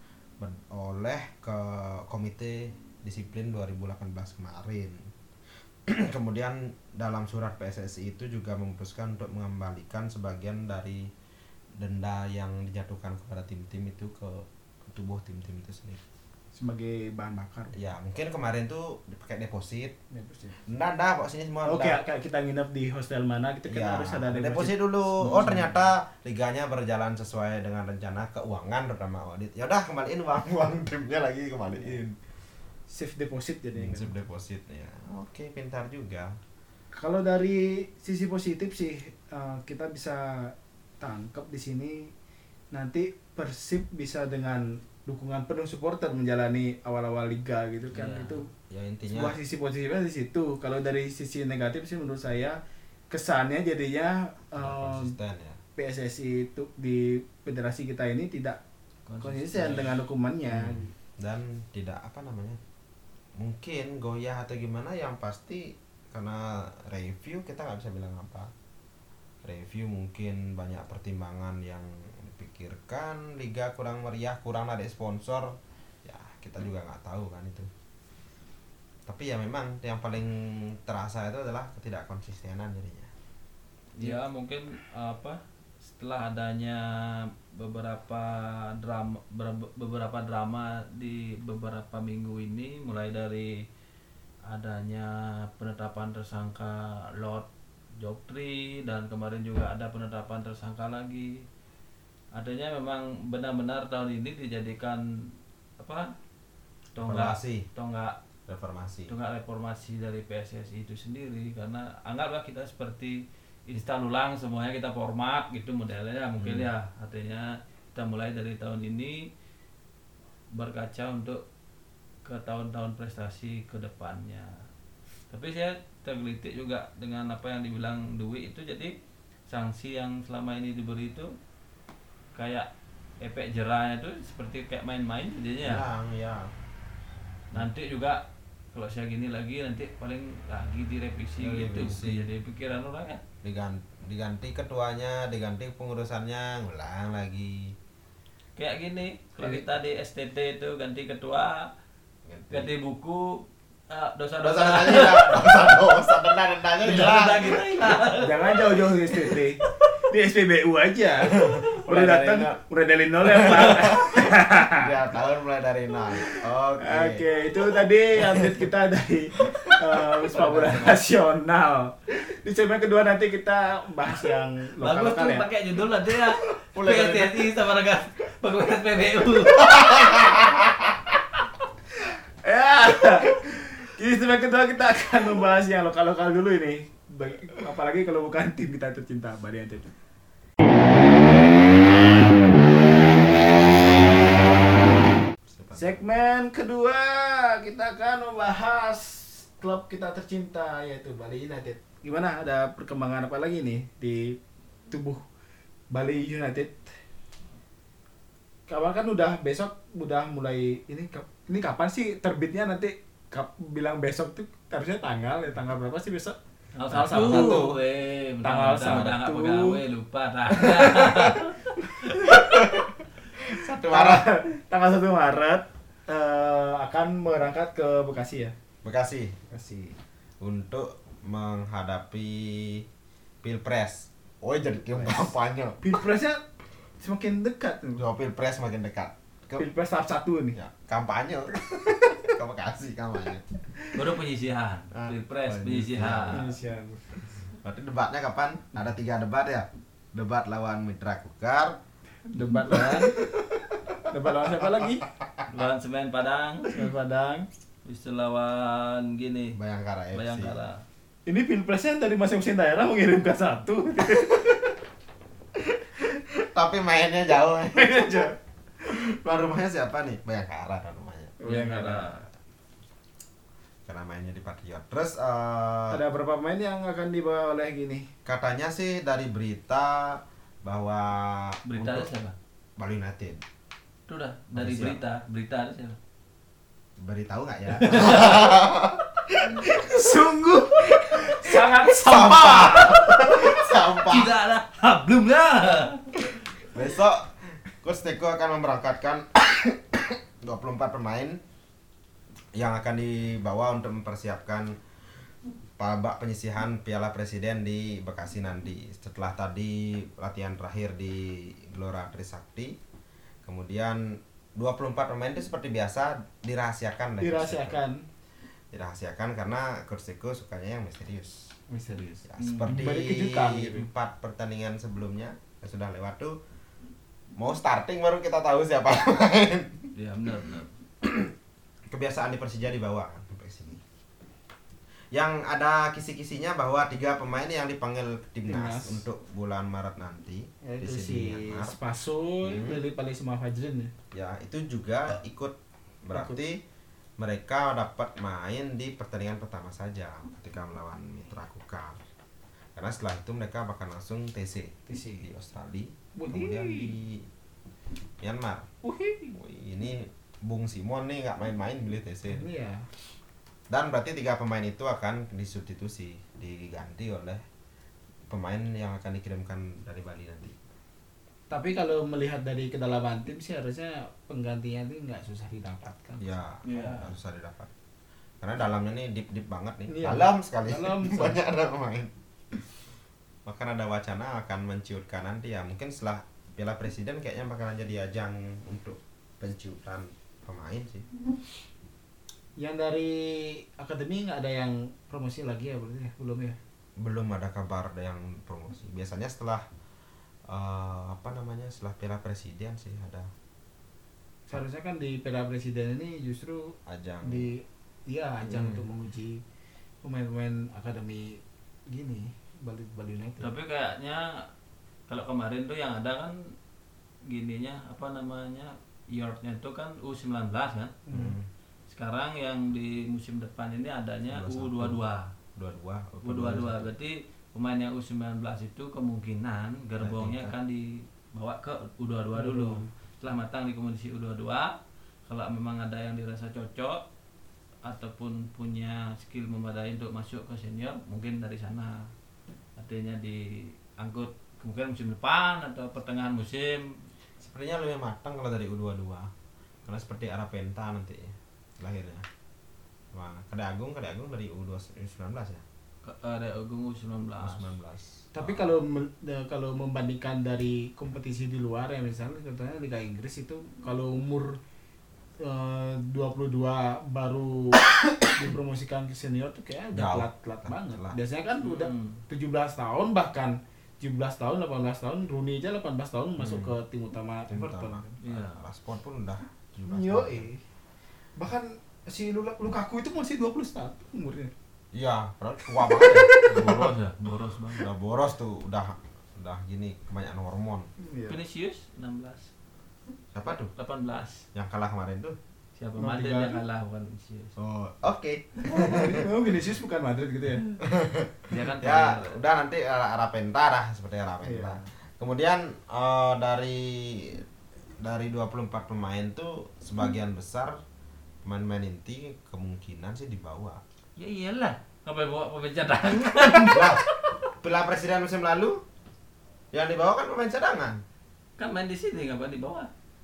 ber- oleh ke komite disiplin 2018 kemarin. Kemudian dalam surat PSSI itu juga memutuskan untuk mengembalikan sebagian dari denda yang dijatuhkan kepada tim-tim itu ke ke tubuh tim-tim itu sendiri. sebagai bahan bakar. Ya, mungkin kemarin tuh dipakai deposit. Ya, pasti. Nggak, nggak, kok sini semua Oke, nggak. Oh, kayak kita nginep di hostel mana kita kan Ya, harus ada Hmm. deposit dulu. Oh, ternyata liganya berjalan sesuai dengan rencana keuangan terutama audit. Ya udah kembaliin uang-uang timnya lagi kembaliin. Safe deposit gitu. jadi. Prinsip deposit ya. Oke, pintar juga. Kalau dari sisi positif sih eh, kita bisa tangkap di sini nanti Persib bisa dengan dukungan penuh supporter menjalani awal-awal liga gitu kan Iya. itu Ya intinya sebuah sisi positifnya di situ. Kalau dari sisi negatif sih menurut saya kesannya jadinya nggak eh, konsisten ya. PSSI itu di federasi kita ini tidak konsisten dengan hukumannya. Hmm. Dan tidak apa namanya? Mungkin goyah atau gimana yang pasti karena review kita nggak bisa bilang apa. Review mungkin banyak pertimbangan yang dipikirkan, liga kurang meriah, kurang ada sponsor. Ya, kita juga nggak tahu kan itu. Tapi ya memang yang paling terasa itu adalah ketidakkonsistenan jadinya. ya mungkin apa setelah adanya beberapa drama ber- beberapa drama di beberapa minggu ini mulai dari adanya penetapan tersangka Lord Joktri dan kemarin juga ada penetapan tersangka lagi artinya memang benar-benar tahun ini dijadikan apa tonggak Evaluasi. tonggak reformasi. Tunggak reformasi dari PSSI itu sendiri karena anggaplah kita seperti install ulang semuanya kita format gitu modelnya mungkin ya artinya kita mulai dari tahun ini berkaca untuk ke tahun-tahun prestasi ke depannya tapi saya tergelitik juga dengan apa yang dibilang Dwi itu jadi sanksi yang selama ini diberi itu kayak efek jerahnya itu seperti kayak main-main jadinya ya Hilang, ya. nanti juga kalau saya gini lagi nanti paling lagi direvisi gitu Direvisi. jadi pikiran orang ya Diganti, diganti ketuanya, diganti pengurusannya, ngulang lagi. kayak gini kalau kita di STT itu ganti ketua ganti buku ah, Dosa dosa-dosa dosanya hilang, dosa dosa denda dendanya hilang. dosa kita gitu, iya. hilang Jangan jauh-jauh di SPB. Di SPBU aja. Udah Udah ada datang, yang- udah dari nol ya, Pak. Ya tahun mulai dari nol. Oke. Oke, itu tadi update kita dari uh, sepak bola nasional. Di segmen kedua nanti kita bahas yang bagus lokal-lokal tuh ya. pakai judul nanti ya Mulai dari- PSSI sama dengan pegawai PBU Ya. Di segmen kedua kita akan membahas yang lokal-lokal dulu ini. Bagi- Apalagi kalau bukan tim kita tercinta, Barian Cecep. Segmen kedua kita akan membahas klub kita tercinta yaitu Bali United. Gimana ada perkembangan apa lagi nih di tubuh Bali United? Kawan kan udah besok udah mulai ini kap- ini kapan sih terbitnya nanti kap- bilang besok tuh harusnya tanggal ya tanggal berapa sih besok? tanggal Tanggal satu, satu. Weh, Tanggal mudah-mudahan udah nggak satu. pegawai lupa tanggal Satu arah. Tanggal, tanggal 1 Maret eh, akan berangkat ke Bekasi ya. Bekasi Bekasi. untuk menghadapi pilpres. Oh jadi kampanye. Pilpresnya semakin dekat. nih. Jauh pilpres makin dekat. Ke, Pilpres tahap satu nih. ya, kampanye. Ke Bekasi kampanye. baru penyisihan Ah, pilpres penyisihan. Iya, penyisihan Berarti debatnya kapan? Ada tiga debat ya? Debat lawan Mitra Kukar, Debat lawan Debat lawan siapa lagi? lawan semen Padang Semen Padang. Habis itu lawan gini Bayangkara FC. Bayangkara Ini pilpresnya dari masing-masing daerah mengirimkan satu. Tapi mainnya jauh. Ini aja. Tuan rumahnya siapa nih? Bayangkara tuan rumahnya. Bayangkara Karena mainnya di Patriot. Terus eh, Ada berapa pemain yang akan dibawa oleh gini? katanya sih dari berita bahwa Berita ada untuk siapa? Bali United. Itu dah dari Malaysia. berita Berita ada siapa? Beritahu nggak ya? Sungguh sangat Sampah. Sampah. Tidak ada ya. hablumnya. Besok Coach Teko akan memberangkatkan 24 pemain yang akan dibawa untuk mempersiapkan babak penyisihan Piala Presiden di Bekasi nanti. Setelah tadi latihan terakhir di Gelora Trisakti, kemudian 24 pemain itu seperti biasa dirahasiakan. oleh Coach Teko. dirahasiakan Dirahasiakan karena Coach Teko sukanya yang misterius. misterius. Ya, seperti beri kejutan gitu. empat pertandingan sebelumnya yang sudah lewat tuh mau starting baru kita tahu siapa Ya benar benar. kebiasaan di Persija dibawa kan sampai sini yang ada kisi-kisinya bahwa tiga pemain yang dipanggil timnas, Timnas. untuk bulan Maret nanti di yaitu si Myanmar. Spasun Hmm. Lili Palisma Fajrin ya ya itu juga ikut berarti mereka dapat main di pertandingan pertama saja ketika melawan mitra kukar karena setelah itu mereka bakal langsung TC TC. di Australia Wih. kemudian di Myanmar Wih. Wih, ini Bung Simon nih nggak main-main beli TC Iya. dan berarti tiga pemain itu akan disubstitusi diganti oleh pemain yang akan dikirimkan dari Bali nanti Tapi kalau melihat dari kedalaman tim sih harusnya penggantinya itu nggak susah didapatkan. ya Iya. harus ada dapat karena dalamnya nih deep deep banget nih Iya. dalam sekali Dalam banyak ada pemain bahkan ada wacana akan menciutkan nanti ya mungkin setelah piala presiden kayaknya bakalan jadi ajang untuk penciutan pemain sih Yang dari akademi nggak ada yang promosi lagi ya berarti ya? belum ya? belum ada kabar ada yang promosi biasanya setelah eh, apa namanya setelah piala presiden sih ada Seharusnya kan di Piala Presiden ini justru ajang di ya ajang Hmm. untuk menguji pemain-pemain akademi gini Bali Bali United. Tapi kayaknya kalau kemarin tuh yang ada kan gininya apa namanya yardnya itu kan U19 kan. Hmm, Sekarang yang di musim depan ini adanya 21. U22. dua-dua Oh, U22 berarti pemain yang U19 itu kemungkinan Naik gerbongnya tingkat. akan dibawa ke U22 dulu. Setelah matang di komodisi U22, kalau memang ada yang dirasa cocok ataupun punya skill memadai untuk masuk ke senior, mungkin dari sana artinya diangkut kemungkinan musim depan atau pertengahan musim Sepertinya lebih matang kalau dari U22 Karena seperti arah penta nanti ya, Lahirnya Wah, Kade Agung, Kade Agung dari U19 ya ke, eh, ada Agung U19. U19 Tapi kalau men- eh, kalau membandingkan dari kompetisi di luar ya misalnya contohnya Liga Inggris itu kalau umur eh, 22 baru dipromosikan ke senior tuh kayak agak Jauh. telat-telat banget. Telat. Biasanya kan udah Hmm. 17 tahun bahkan 17 tahun, 18 tahun, Rooney aja 18 tahun masuk ke tim utama Hmm. Tim Everton. utama Iya. Rashford pun udah 17 Yo, tahun. eh. Bahkan si Lula- Lukaku itu masih 20 tahun umurnya. Iya, padahal tua banget ya Boros ya, boros banget. Udah boros tuh, udah udah gini kebanyakan hormon Iya. Vinicius 16, Siapa tuh? 18. Yang kalah kemarin tuh Siapa Nomor Madrid tiga. yang kalah bukan Vinicius. Oh, oke Memang Oh, Vinicius bukan Madrid gitu ya. Dia kan Ya, player. udah nanti arah, arah penta lah seperti arah penta. Iya. Kemudian eh, dari dari 24 pemain tuh sebagian besar pemain-pemain inti kemungkinan sih dibawa. Ya iyalah, ngapain bawa pemain cadangan? Lah, Piala Presiden musim lalu yang dibawa kan pemain cadangan. kan main di sini ngapain di bawah?